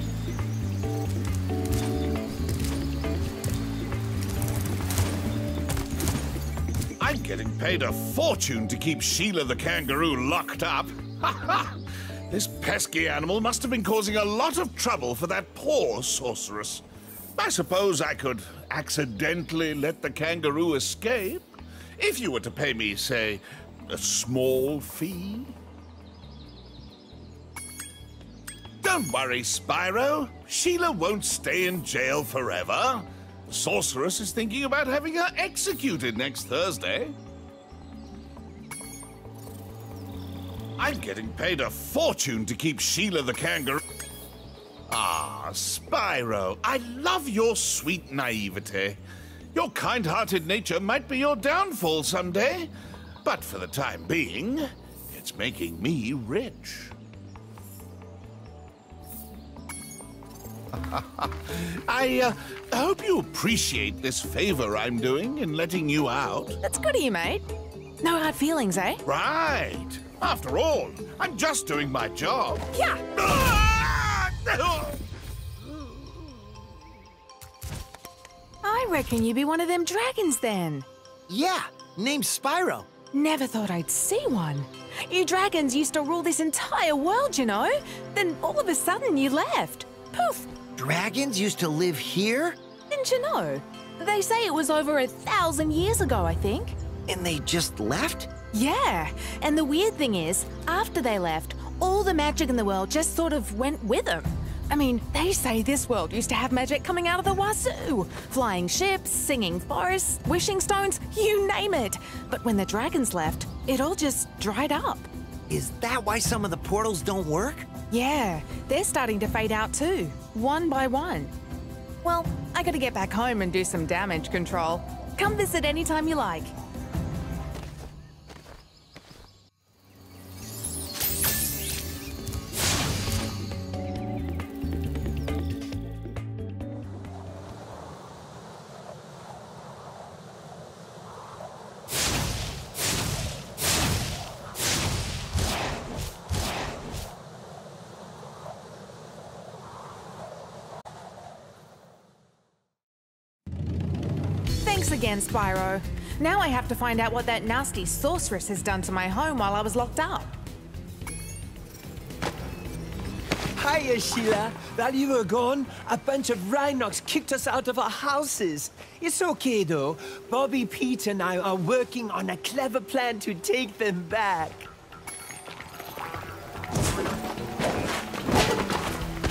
I'm getting paid a fortune to keep Sheila the kangaroo locked up. This pesky animal must have been causing a lot of trouble for that poor sorceress. I suppose I could accidentally let the kangaroo escape if you were to pay me, say, a small fee. Don't worry, Spyro. Sheila won't stay in jail forever. The sorceress is thinking about having her executed next Thursday. I'm getting paid a fortune to keep Sheila the kangaroo. Ah, Spyro, I love your sweet naivete. Your kind hearted nature might be your downfall someday, but for the time being, it's making me rich. I uh, hope you appreciate this favor I'm doing in letting you out. That's good of you, mate. No hard feelings, eh? Right. After all, I'm just doing my job. Yeah. I reckon you'd be one of them dragons then. Yeah, name's Spyro. Never thought I'd see one. You dragons used to rule this entire world, you know? Then all of a sudden you left. Poof! Dragons used to live here? Didn't you know? They say it was over a thousand years ago, I think. And they just left? Yeah, and the weird thing is, after they left, all the magic in the world just sort of went with them. I mean, they say this world used to have magic coming out of the wazoo. Flying ships, singing forests, wishing stones, you name it. But when the dragons left, it all just dried up. Is that why some of the portals don't work? Yeah, they're starting to fade out too, one by one. Well, I gotta get back home and do some damage control. Come visit anytime you like. Again, Spyro. Now I have to find out what that nasty sorceress has done to my home while I was locked up. Hiya, Sheila. While you were gone, a bunch of Rhynocs kicked us out of our houses. It's okay, though. Bobby, Pete, and I are working on a clever plan to take them back.